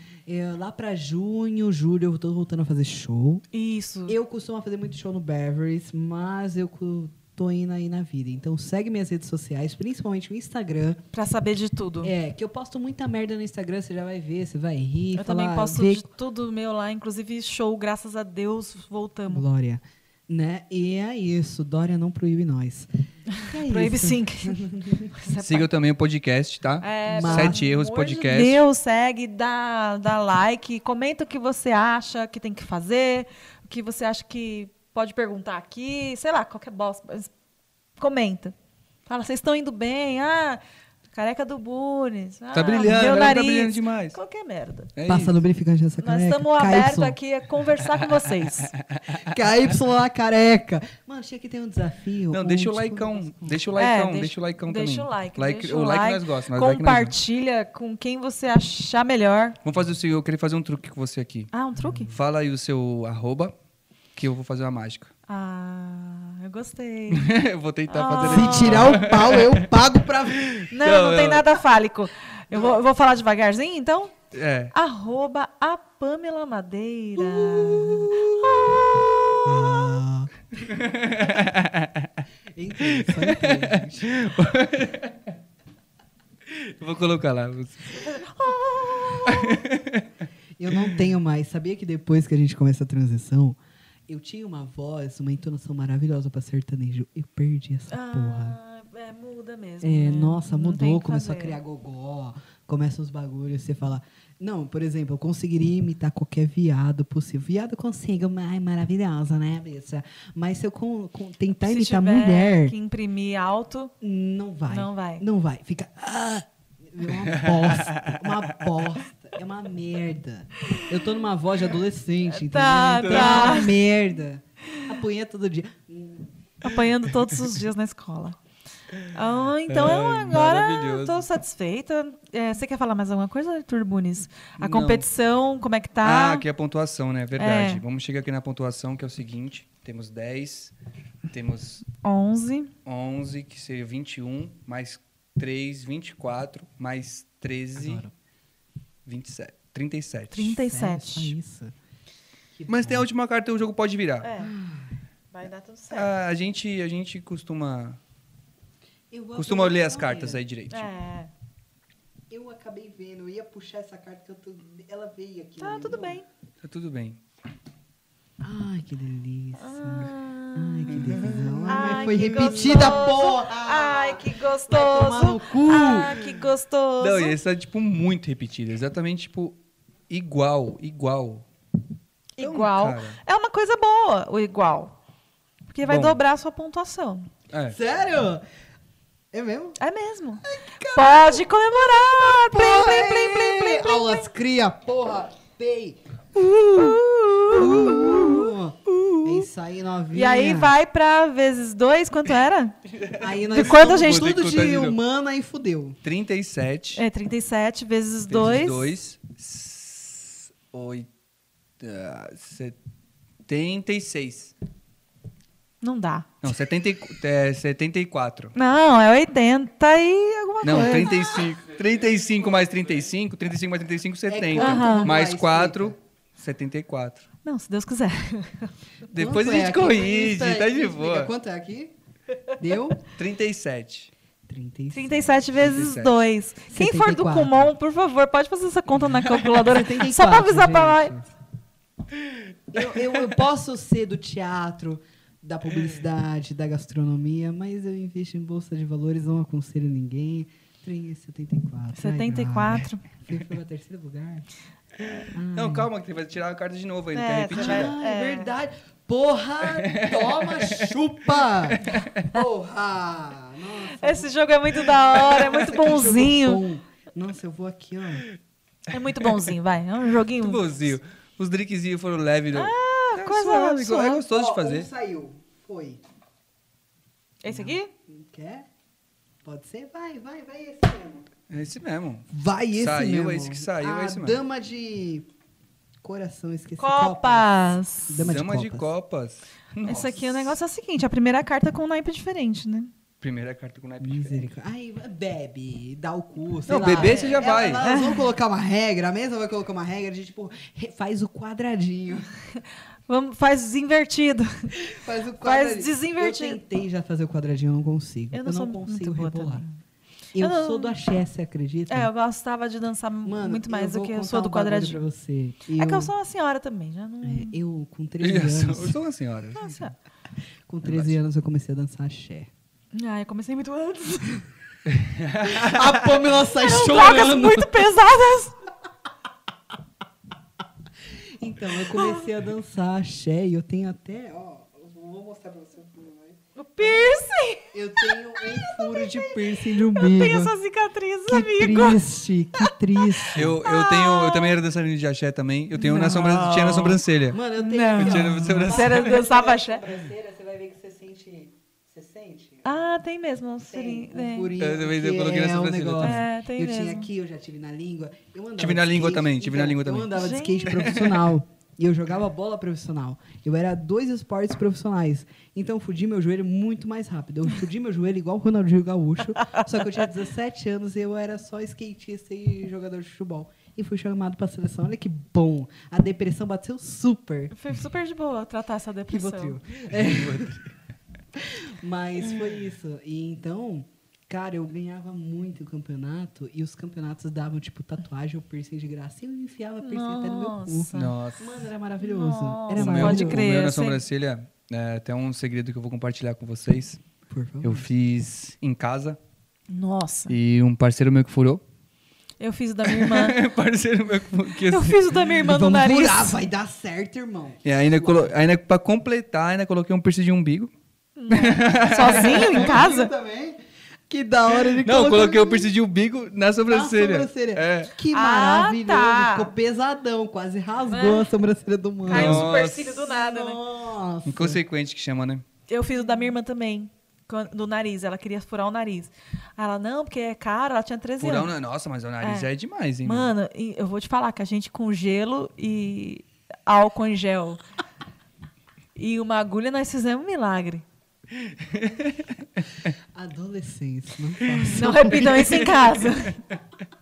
É, lá pra junho, julho, eu tô voltando a fazer show. Isso. Eu costumo fazer muito show no Beverys, mas eu cu- tô indo aí na vida. Então segue minhas redes sociais, principalmente o Instagram. Pra saber de tudo. É, que eu posto muita merda no Instagram, você já vai ver, você vai rir. eu falar, também posto ver de tudo meu lá, inclusive show, graças a Deus, voltamos. Glória. Né? E é isso. Dória não proíbe nós. E é Proíbe isso. sim. Siga também o podcast, tá? É, Mas- Sete Erros Amor de Podcast. Deus, segue, dá, dá like, comenta o que você acha que tem que fazer, o que você acha que pode perguntar aqui, sei lá, qualquer bosta. mas Comenta. Fala, vocês estão indo bem? Ah, careca do Bunes. Ah, Tá brilhando, meu ela tá nariz. brilhando demais. Qualquer merda. É Passa isso. lubrificante nessa Nós careca. estamos abertos KY. aqui a conversar com vocês. é KY lá, careca. Mano, achei que tem um desafio. Não, um deixa o tipo- likeão. Deixa o É, likeão, deixa o likeão também. Deixa o like. deixa o like nós gostamos. nós like nós gostamos. Compartilha com quem você achar melhor. Vamos fazer o seguinte, eu queria fazer um truque com você aqui. Ah, um truque? Fala aí o seu arroba, que eu vou fazer uma mágica. Ah, eu gostei. eu vou tentar Ah. fazer... Se tirar o pau, eu pago pra ver. Não, Não, não, tem não. nada fálico. Eu vou, eu vou falar devagarzinho, então. É. Arroba a Pamela Madeira. Uh! Ah. Entrei, só entrei, gente. Eu vou colocar lá. Eu não tenho mais. Sabia que depois que a gente começa a transição, eu tinha uma voz, uma entonação maravilhosa pra sertanejo. Eu perdi essa porra. Ah, é, muda mesmo. né? É, nossa, Não tem o mudou, que começou a fazer. criar gogó, começa os bagulhos, você fala. Não, por exemplo, eu conseguiria imitar qualquer viado possível. Viado eu consigo, ai, maravilhosa, né, bicha? Mas se eu con- con- tentar Se imitar tiver Tá, mulher, que imprimir alto, não vai. Não vai. Não vai. Fica. "Ah!" É uma bosta. Uma bosta. É uma merda. Eu tô numa voz de adolescente, entendeu? Tá, Então tá. É uma merda. A punheta todo dia. apanhando todos os dias na escola. Ah, então eu Ai, agora maravilhoso. estou satisfeita. É, você quer falar mais alguma coisa, Arthur Bunes? A Não. competição, como é que tá? Ah, aqui é a pontuação, né? Verdade. É. Vamos chegar aqui na pontuação, que é o seguinte. Temos 10, temos 11. 11, que seria 21, mais 3, 24, mais 13, Agora. 27, 37. 37. Sério, É, só isso. Que Mas tem a bom. última carta e o jogo pode virar. Ah, É. Vai dar tudo certo. A, a gente, a gente costuma, Eu vou costuma abrir ler uma as cartas aí maneira. direito. É. Eu acabei vendo, eu ia puxar essa carta que eu tô... ela veio aqui. Tá eu tudo não- bem. Tá tudo bem. Ai, que delícia. Ai, Ai, que decisão. Ai, Ah. Ai, mas foi que repetida, gostoso. porra! Ai, que Vai tomar gostoso. Ah. no cu. Ai, que gostoso. Não, e essa é, tipo, muito repetida. Exatamente, tipo, igual, igual. Então, Igual. cara, É uma coisa boa, o igual. Porque vai Bom. dobrar a sua pontuação. é. Sério? É mesmo? É mesmo. Pode comemorar. Plim, Porra, plim, plim, plim, plim, plim. Aulas cria, porra, pei. Uh, É isso aí, novinha. E aí vai pra vezes dois, quanto era? Aí De nós quando a somos gente- Vou tudo ter que contar de de novo. humana e fudeu. 37 É 37 vezes vezes 2. 2, 8, ah, 76. Não dá. Não, 70, e- é, 74. Não, é 80 e alguma Não, coisa. 35. 35 mais 35, 35 mais 35, 70. Aham. Mais Mais 4, 74. Não, se Deus quiser. Depois a Quanto é gente aqui? corrige, Isso aí, tá de explica, boa. Quanto é aqui? Deu? 37. 35. 37 vezes 37. 2. Quem for do 74. Kumon, por favor, pode fazer essa conta na calculadora. 74, Só pra avisar pra lá. gente. Eu, eu- eu posso ser do teatro, da publicidade, da gastronomia, mas eu invisto em bolsa de valores, não aconselho ninguém. Trem 74. 74. Ai, ai. Você foi pra terceiro lugar? Não, calma, que ele vai tirar a carta de novo. Ele tá É, quer você repetir. vai- Ah, é É. verdade. Porra, toma, chupa! Porra! Nossa, Esse jogo é muito da hora, é muito que jogo bonzinho. bom. Nossa, eu vou aqui, ó. É muito bonzinho, vai. É um joguinho. Muito bonzinho. Os drinkzinhos foram leves. Ah, É coisa suave, suave. é gostoso Ó, de um fazer. saiu. Foi. Esse aqui? Não quer? Pode ser? Vai, vai, vai esse mesmo. É esse mesmo. Vai esse Saiu, mesmo. é esse que saiu, A é esse mesmo. dama de... Coração, esqueci. Copas. Dama de Dama de copas. copas. Esse Nossa. aqui, o negócio é o seguinte, a primeira carta com um naipe diferente, né? Primeira carta com naipe diferente. Misericórdia. Ai, bebe, dá o cu, sei Não, lá. beber você já vai. Elas, elas vão colocar uma regra, a mesa vai colocar uma regra de, tipo, re- faz o quadradinho. Vamos, faz invertido. Faz o quadradinho. desinvertido. Eu tentei já fazer o quadradinho, eu não consigo. Eu não sou muito consigo boa rebolar. também. Eu, Eu não- sou do axé, você acredita? É, eu gostava de dançar muito mais do vou que eu contar sou do um bagulho quadradinho. Pra você. É que eu sou uma senhora também, já não... é, eu, com 13 Eu sou, eu anos, sou uma senhora. Não, senhora. com 13 anos eu comecei a dançar axé. Ah, eu comecei muito antes. A Pamela sai Eram drogas chorando. muito pesadas. Então, eu comecei a dançar axé e eu tenho até, ó, eu vou mostrar pra você. O piercing. Eu tenho um furo de piercing de Eu tenho umbigo. essa cicatriz, Que amigo. triste, que triste. Eu, eu tenho. Ah! Eu também era dançarino de axé também. Eu tenho na sobrancelha. Tinha na sobrancelha. Mano, eu Não. aqui, ó, Tinha na Você sobrancelha. era dançava axé? sobrancelha, você vai ver que você sente, você sente? Tá? Ah, tem mesmo. Um Tem furinho, um é. furinho, Eu também que coloquei na é um sobrancelha tá? negócio. também. É, tem eu tinha mesmo. aqui, eu já tive na língua. Eu andava Tive na de língua skate, então, também, tive na língua também. Eu andava Gente. de skate profissional. E eu jogava bola profissional. Eu era dois esportes profissionais. Então eu fudi meu joelho muito mais rápido. Eu fudi meu joelho igual o Ronaldinho Gaúcho. só que eu tinha 17 anos e eu era só skatista e jogador de futebol. E fui chamado pra seleção. Olha que bom. A depressão bateu super. Foi super de boa tratar essa Que depressão. Rivotril. É. Mas foi isso. E então, cara, eu ganhava muito o campeonato e os campeonatos davam, tipo, tatuagem ou piercing de graça. E eu enfiava piercing até no meu cu. Nossa. Nossa. Mano, era maravilhoso. Nossa, era O meu- maravilhoso. pode crer, O meu eu na sei. sobrancelha é, tem um segredo que eu vou compartilhar com vocês. Por favor. Eu fiz em casa Nossa. e um parceiro meu que furou. Eu fiz o da minha irmã. parceiro meu que furou. que Eu assim- fiz o da minha irmã no Vamos nariz. furar, Ah, vai dar certo, irmão. E ainda, colo... ainda pra completar, ainda coloquei um piercing de umbigo. Sozinho em Eu casa? também. Que da hora ele Não, eu colocou coloquei o piercing de umbigo na na sobrancelha. Ah, sobrancelha. É. Que Ah, maravilhoso. tá. É. Ficou pesadão, quase rasgou a sobrancelha do mano. Caiu Nossa. o supercílio do nada, né? Nossa. Inconsequente que chama, né? Eu fiz o da minha irmã também. quan- Do nariz, ela queria furar o nariz. Aí Ela, não, porque é caro, ela tinha 13 Furão, anos. né? nossa, mas o nariz é, demais, hein? Mano, e eu vou te falar que a gente com gelo e álcool em gel e uma agulha, nós fizemos um milagre. Adolescência, não faço. Não repitam isso em casa.